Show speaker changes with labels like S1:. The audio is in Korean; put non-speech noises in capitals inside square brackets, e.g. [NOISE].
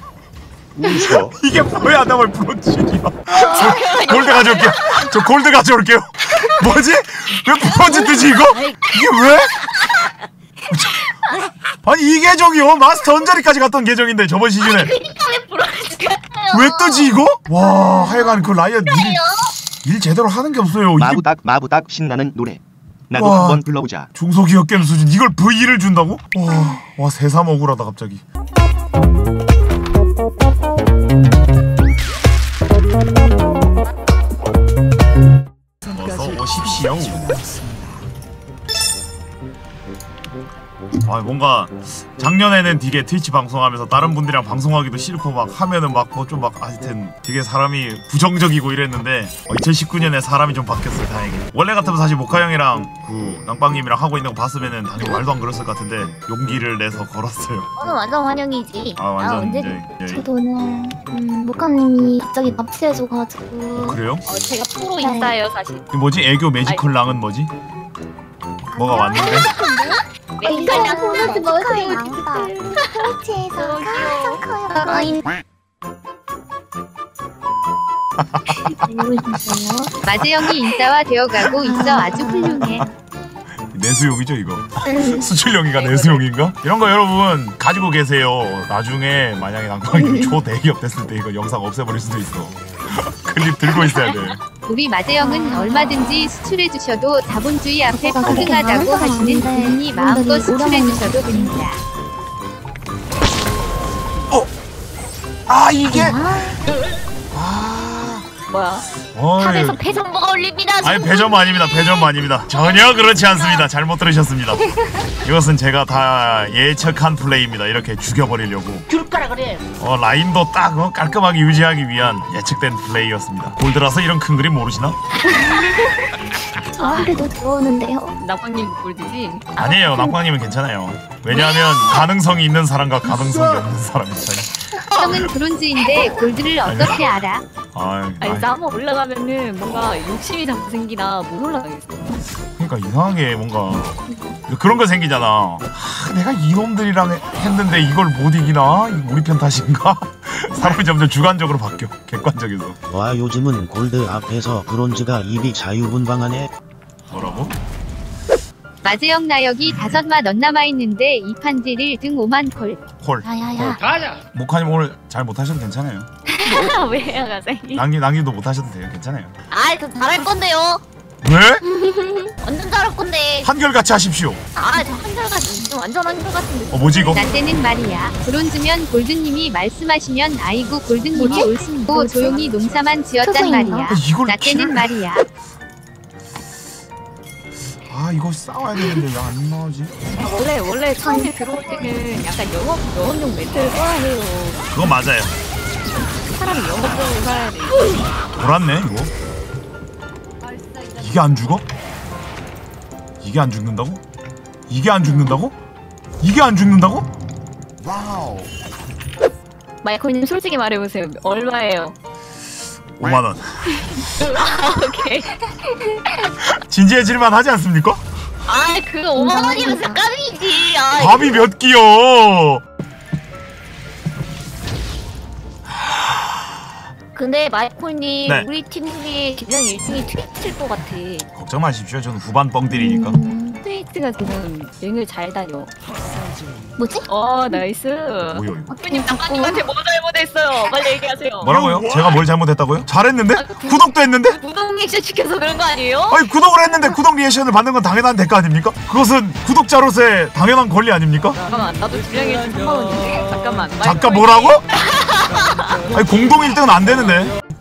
S1: 웃어.
S2: 이게 뭐야? 나 왜 브론즈 1이야? 저 [LAUGHS] 골드 가져올게요. 저 골드 가져올게요. 뭐지? 왜 브론즈 뜨지 이거? 이게 왜? 아니 이 계정이요 마스터 언저리까지 갔던 계정인데 저번 시즌에
S3: 그러니까 왜 브론즈가
S2: 왜 뜨지 이거? 와 하여간 그 라이엇 일, 일 제대로 하는 게 없어요.
S1: 마부닥 마부닥 신나는 노래. 나도
S2: 와.
S1: 한번 불러보자.
S2: 중소기업 게임 수준 이걸 V를 준다고? 와, 와 새삼 억울하다 갑자기. 어서 오십시오. 아 뭔가 작년에는 되게 트위치 방송하면서 다른 분들이랑 방송하기도 싫고 막 하면은 막 뭐 좀 막 하여튼 되게 사람이 부정적이고 이랬는데 2019년에 사람이 좀 바뀌었어요 다행히 원래 같으면 사실 모카 형이랑 그 낭빵님이랑 하고 있는 거 봤으면은 당연히 말도 안 그랬을 것 같은데 용기를 내서 걸었어요
S3: 오늘 완전 환영이지.
S2: 아 완전
S3: 언제?
S2: 예, 예.
S4: 저도 오늘 음, 모카님이 갑자기 납치해줘가지고
S2: 그래요?
S3: 어, 제가 프로 인싸예요 사실.
S2: 이 뭐지 애교 매지컬 랑은 뭐지? 뭐가 왔는데?
S4: 마세요
S3: 양다.
S4: 트위치에서
S3: 너무 귀여워.
S4: 가장 커요 모르겠어요
S5: 마재영이 인싸화 되어가고 있어 아주 훌륭해.
S2: 내수용이죠 이거? [LAUGHS] 수출용이가 내수용인가? 이런 거 여러분 가지고 계세요. 나중에 만약에 낭빵이 초대기업 됐을 때 이거 영상 없애버릴 수도 있어 클립 들고 있어야 돼
S5: 우리 마재영은 얼마든지 수출해 주셔도 자본주의 앞에 불응하다고 하시는 분이 마음껏 수출해 주셔도 됩니다.
S2: 아 이게?
S3: 뭐야?
S2: 어이.
S3: 탑에서 배선보가 올립니다.
S2: 아니 배점 아닙니다 배점 아닙니다. 전혀 그렇지 않습니다. 잘못 들으셨습니다. [LAUGHS] 이것은 제가 다 예측한 플레이입니다. 이렇게 죽여버리려고
S3: 그래.
S2: 어 라인도 딱 어, 깔끔하게 유지하기 위한 예측된 플레이였습니다 골드라서 이런 큰 그림 모르시나?
S4: 저한테도 들어오는데요
S3: 나방님 골드지.
S2: 아니에요 낙광님은 괜찮아요 왜냐하면 가능성이 있는 사람과 가능성이 없는 사람이 차이
S5: 형은 브론즈인데 골드를 [LAUGHS] 어떻게 알아?
S2: 아,
S3: 아니
S2: 아이,
S3: 나 한번 올라가면은 뭔가 욕심이 자꾸 생기나 못 올라가겠어.
S2: 그러니까 이상하게 뭔가 그런 거 생기잖아. 아, 내가 이놈들이랑 했는데 이걸 못 이기나? 우리 편 탓인가? [LAUGHS] 사람이 점점 주관적으로 바뀌어. 객관적에서.
S6: 와 요즘은 골드 앞에서 브론즈가 입이 자유분방하네
S2: 뭐라고?
S5: 마재영 나역이 다섯 맛 남아 있는데 이 판지를 등 5만 콜.
S2: 콜.
S4: 야야야
S2: 모카님 오늘 잘 못하셔도 괜찮아요. [LAUGHS]
S3: 왜요 가세요?
S2: 낭님 낭님도 못하셔도 돼요. 괜찮아요.
S3: 아이 저 잘할 건데요.
S2: 왜? [LAUGHS]
S3: 완전 잘할 건데.
S2: 한결같이 하십시오.
S3: 아저 한결같이 좀 완전 한결같은데.
S2: 어 뭐지 이거?
S5: 나 때는 말이야. 브론즈면 골드님이 말씀하시면 아이고 골드님이.
S4: 뭐지?
S5: 조용히 농사만 지었단? 말이야.
S2: 아, 이걸
S5: 나 때는
S2: 키를-
S5: 말이야.
S2: 아 이거 싸워야 되는데 왜 안 나오지?
S3: 원래 원래 처음에 들어올 때는 약간 영업 영업용 멘트를 써야 해요.
S2: 그거 맞아요.
S3: 사람이 영업적으로 살아야 돼.
S2: 돌았네 이거. 이게 안 죽어? 이게 안 죽는다고? 이게 안 죽는다고? 이게 안 죽는다고?
S3: 마이콜님 솔직히 말해보세요. 얼마예요?
S2: 5만 원. [LAUGHS]
S3: 오케이.
S2: 진지해질만 하지 않습니까?
S3: 아 그거 5만 원이면 깜이지. 아
S2: 밥이 몇 끼요?
S3: 근데 마이콜님
S2: 네.
S3: 우리 팀 중에 그냥 1등이 트위치일 것 같아.
S2: 걱정 마십시오. 저는 후반 뻥들이니까.
S4: 음,
S3: 트위치가 지금 링을 잘 다녀.
S4: 뭐지?
S3: 어 나이스.
S2: 뭐요 이거?
S3: 마이콜님 장관님한테 뭐 잘못했어요? 빨리 얘기하세요.
S2: 뭐라고요? 제가 뭘 잘못했다고요? 잘했는데? 구독도 했는데?
S3: 구독 리액션 시켜서 그런 거 아니에요?
S2: 아니 구독을 했는데 구독 리액션을 받는 건 당연한 대가 아닙니까? 그것은 구독자로서의 당연한 권리 아닙니까?
S3: 잠깐만 나도 주량이 3만 원인데 잠깐만.
S2: 잠깐 뭐라고? 아니 공동 1등은 안 되는데.